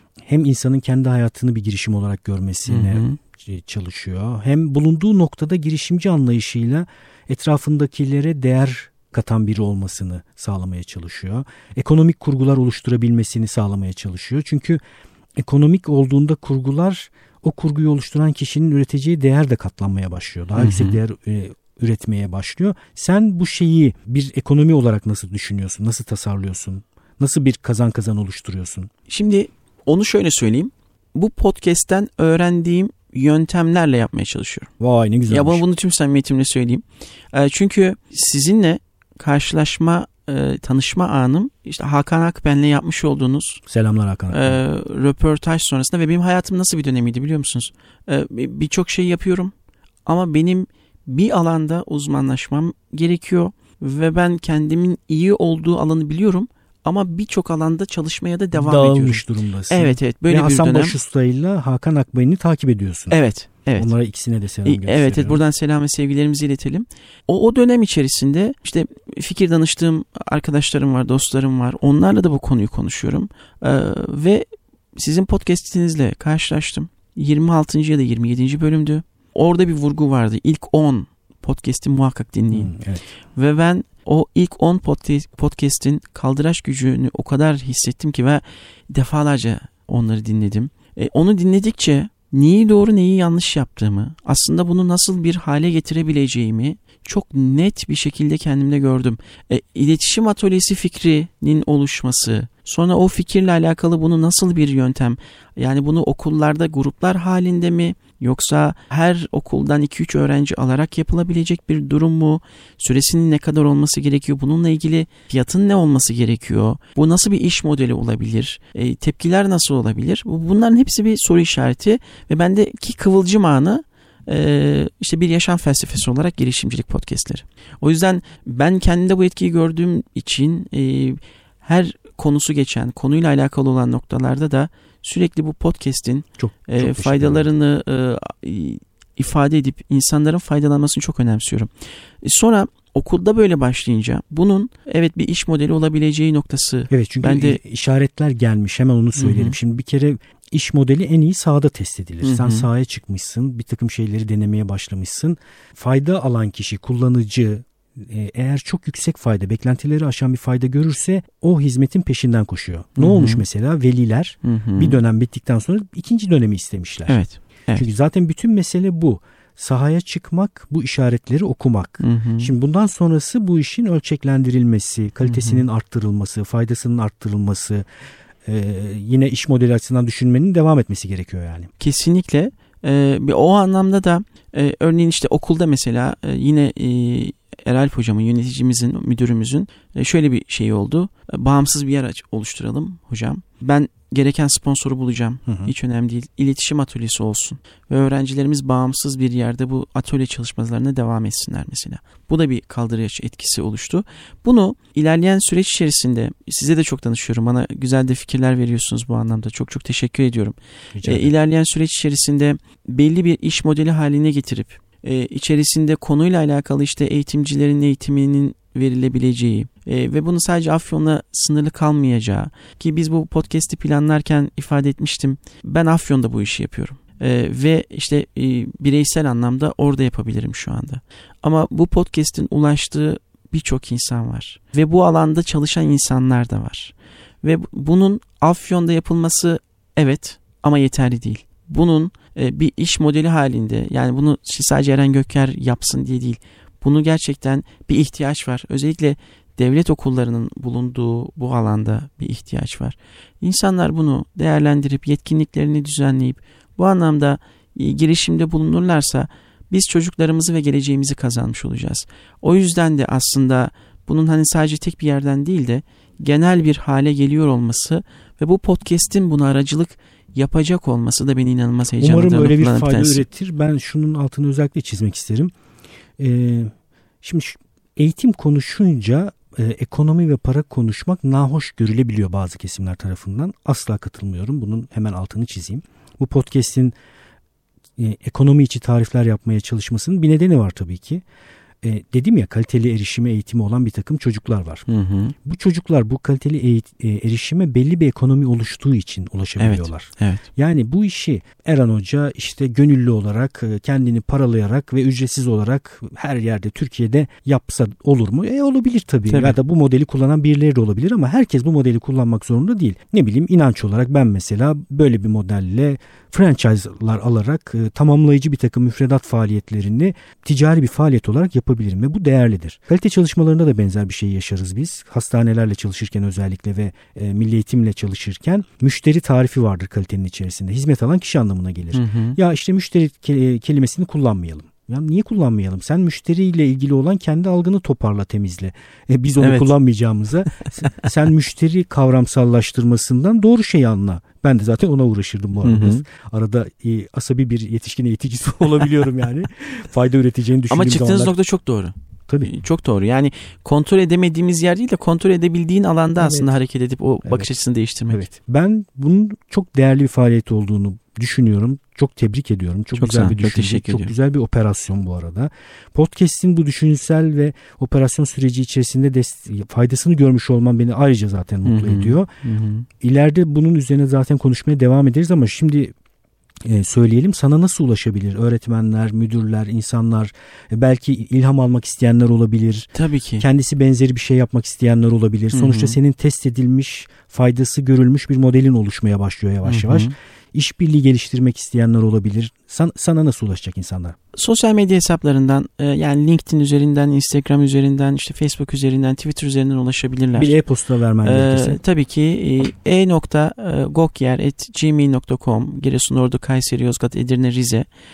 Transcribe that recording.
hem insanın kendi hayatını bir girişim olarak görmesine Hı hı. çalışıyor. Hem bulunduğu noktada girişimci anlayışıyla etrafındakilere değer katan biri olmasını sağlamaya çalışıyor. Ekonomik kurgular oluşturabilmesini sağlamaya çalışıyor. Çünkü ekonomik olduğunda kurgular o kurguyu oluşturan kişinin üreteceği değer de katlanmaya başlıyor. Daha yüksek değer e, üretmeye başlıyor. Sen bu şeyi bir ekonomi olarak nasıl düşünüyorsun? Nasıl tasarlıyorsun? Nasıl bir kazan kazan oluşturuyorsun? Şimdi onu şöyle söyleyeyim. Bu podcast'ten öğrendiğim yöntemlerle yapmaya çalışıyorum. Vay ne güzelmiş. Ya bunu, bunu tüm samimiyetimle söyleyeyim. E, çünkü sizinle karşılaşma, e, tanışma anım işte Hakan Akben'le yapmış olduğunuz Selamlar Hakan. e, röportaj sonrasında ve benim hayatım nasıl bir dönemiydi biliyor musunuz? E, bir- Birçok şey yapıyorum ama benim bir alanda uzmanlaşmam gerekiyor ve ben kendimin iyi olduğu alanı biliyorum ama birçok alanda çalışmaya da devam ediyorum. Dağılmış durumdasın. Evet evet böyle Ve bir Hasan dönem. Başusta ile Hakan Akbay'ını takip ediyorsun. Evet evet. Onlara ikisine de selam gösteriyorum. Evet, evet buradan selam ve sevgilerimizi iletelim. O, o dönem içerisinde işte fikir danıştığım arkadaşlarım var, dostlarım var. Onlarla da bu konuyu konuşuyorum. Ee, ve sizin podcastinizle karşılaştım. 26. ya da 27. bölümdü. Orada bir vurgu vardı. İlk 10 podcast'i muhakkak dinleyin. Hı, evet. Ve ben o ilk 10 podca- podcast'in kaldıraç gücünü o kadar hissettim ki ve defalarca onları dinledim. E, onu dinledikçe neyi doğru neyi yanlış yaptığımı, aslında bunu nasıl bir hale getirebileceğimi çok net bir şekilde kendimde gördüm. E, iletişim atölyesi fikrinin oluşması, sonra o fikirle alakalı bunu nasıl bir yöntem, yani bunu okullarda gruplar halinde mi, yoksa her okuldan 2-3 öğrenci alarak yapılabilecek bir durum mu? Süresinin ne kadar olması gerekiyor? Bununla ilgili fiyatın ne olması gerekiyor? Bu nasıl bir iş modeli olabilir? E, tepkiler nasıl olabilir? Bu- Bunların hepsi bir soru işareti ve bendeki kıvılcım anı e, işte bir yaşam felsefesi olarak girişimcilik podcastleri. O yüzden ben kendimde bu etkiyi gördüğüm için e, her konusu geçen, konuyla alakalı olan noktalarda da sürekli bu podcast'in Çok, e, faydalarını e, ifade edip insanların faydalanmasını çok önemsiyorum. E, sonra okulda böyle başlayınca bunun evet bir iş modeli olabileceği noktası Evet çünkü Ben de- işaretler gelmiş hemen onu söyleyelim. Hı hı. Şimdi bir kere iş modeli en iyi sahada test edilir. Hı Sen sahaya çıkmışsın bir takım şeyleri denemeye başlamışsın. Fayda alan kişi kullanıcı eğer çok yüksek fayda beklentileri aşan bir fayda görürse o hizmetin peşinden koşuyor. Ne Hı hı. olmuş mesela veliler Hı hı. bir dönem bittikten sonra ikinci dönemi istemişler. Evet. evet. Çünkü zaten bütün mesele bu. Sahaya çıkmak, bu işaretleri okumak. Hı hı. Şimdi bundan sonrası bu işin ölçeklendirilmesi, kalitesinin arttırılması, faydasının arttırılması, e, yine iş modeli açısından düşünmenin devam etmesi gerekiyor yani. Kesinlikle. Ee, bir o anlamda da e, örneğin işte okulda mesela e, yine e, Eralp hocamın, yöneticimizin, müdürümüzün e, şöyle bir şey oldu. E, bağımsız bir yer oluşturalım hocam. Ben gereken sponsoru bulacağım. Hı hı. Hiç önemli değil. İletişim atölyesi olsun. Ve öğrencilerimiz bağımsız bir yerde bu atölye çalışmalarına devam etsinler mesela. Bu da bir kaldırıcı etkisi oluştu. Bunu ilerleyen süreç içerisinde size de çok danışıyorum. Bana güzel de fikirler veriyorsunuz bu anlamda. Çok çok teşekkür ediyorum. E, ilerleyen süreç içerisinde belli bir iş modeli haline getirip e, içerisinde konuyla alakalı işte eğitimcilerin eğitiminin verilebileceği e, ve bunu sadece Afyon'la sınırlı kalmayacağı ki biz bu podcast'i planlarken ifade etmiştim. Ben Afyon'da bu işi yapıyorum. E, ve işte e, bireysel anlamda orada yapabilirim şu anda. Ama bu podcast'in ulaştığı birçok insan var ve bu alanda çalışan insanlar da var. Ve bunun Afyon'da yapılması evet ama yeterli değil. Bunun e, bir iş modeli halinde yani bunu sadece Eren Göker yapsın diye değil. Bunu gerçekten bir ihtiyaç var. Özellikle devlet okullarının bulunduğu bu alanda bir ihtiyaç var. İnsanlar bunu değerlendirip yetkinliklerini düzenleyip bu anlamda e, girişimde bulunurlarsa biz çocuklarımızı ve geleceğimizi kazanmış olacağız. O yüzden de aslında bunun hani sadece tek bir yerden değil de genel bir hale geliyor olması ve bu podcast'in buna aracılık yapacak olması da beni inanılmaz heyecanlandıran Umarım öyle bir fayda bir üretir. Ben şunun altını özellikle çizmek isterim. Ee, şimdi eğitim konuşunca e, ekonomi ve para konuşmak nahoş görülebiliyor bazı kesimler tarafından. Asla katılmıyorum. Bunun hemen altını çizeyim. Bu podcast'in e, ekonomi içi tarifler yapmaya çalışmasının bir nedeni var tabii ki e, dedim ya kaliteli erişime eğitimi olan bir takım çocuklar var. Hı hı. Bu çocuklar bu kaliteli eğit, e, erişime belli bir ekonomi oluştuğu için ulaşabiliyorlar. Evet, evet. Yani bu işi Eren Hoca işte gönüllü olarak e, kendini paralayarak ve ücretsiz olarak her yerde Türkiye'de yapsa olur mu? E olabilir tabii. tabii. Ya da bu modeli kullanan birileri de olabilir ama herkes bu modeli kullanmak zorunda değil. Ne bileyim inanç olarak ben mesela böyle bir modelle franchise'lar alarak e, tamamlayıcı bir takım müfredat faaliyetlerini ticari bir faaliyet olarak yapabilirim ve bu değerlidir. Kalite çalışmalarında da benzer bir şey yaşarız biz. Hastanelerle çalışırken özellikle ve e, milli eğitimle çalışırken müşteri tarifi vardır kalitenin içerisinde. Hizmet alan kişi anlamına gelir. Hı hı. Ya işte müşteri ke- kelimesini kullanmayalım. Ya niye kullanmayalım? Sen müşteriyle ilgili olan kendi algını toparla, temizle. E, biz onu evet. kullanmayacağımıza sen müşteri kavramsallaştırmasından doğru şeyi anla. Ben de zaten ona uğraşırdım bu arada. Hı hı. Arada e, asabi bir yetişkin eğiticisi olabiliyorum yani. Fayda üreteceğini düşündüğüm Ama çıktığınız zamanlar... nokta çok doğru. Tabii. Çok doğru. Yani kontrol edemediğimiz yer değil de kontrol edebildiğin alanda evet. aslında hareket edip o evet. bakış açısını değiştirmek. Evet. Ben bunun çok değerli bir faaliyet olduğunu düşünüyorum. Çok tebrik ediyorum. Çok, çok güzel bir düşünce. Çok, çok güzel bir operasyon bu arada. Podcast'in bu düşünsel ve operasyon süreci içerisinde de faydasını görmüş olman beni ayrıca zaten mutlu Hı-hı. ediyor. Hı-hı. İleride bunun üzerine zaten konuşmaya devam ederiz ama şimdi e, söyleyelim sana nasıl ulaşabilir öğretmenler, müdürler, insanlar e, belki ilham almak isteyenler olabilir. Tabii ki. Kendisi benzeri bir şey yapmak isteyenler olabilir. Sonuçta Hı-hı. senin test edilmiş, faydası görülmüş bir modelin oluşmaya başlıyor yavaş Hı-hı. yavaş işbirliği geliştirmek isteyenler olabilir. San, sana nasıl ulaşacak insanlar? Sosyal medya hesaplarından e, yani LinkedIn üzerinden, Instagram üzerinden, işte Facebook üzerinden, Twitter üzerinden ulaşabilirler. Bir e-posta vermen ee, Tabii ki e, e.gokyer.gmail.com Giresun, Ordu, Kayseri, Yozgat, Edirne, Rize.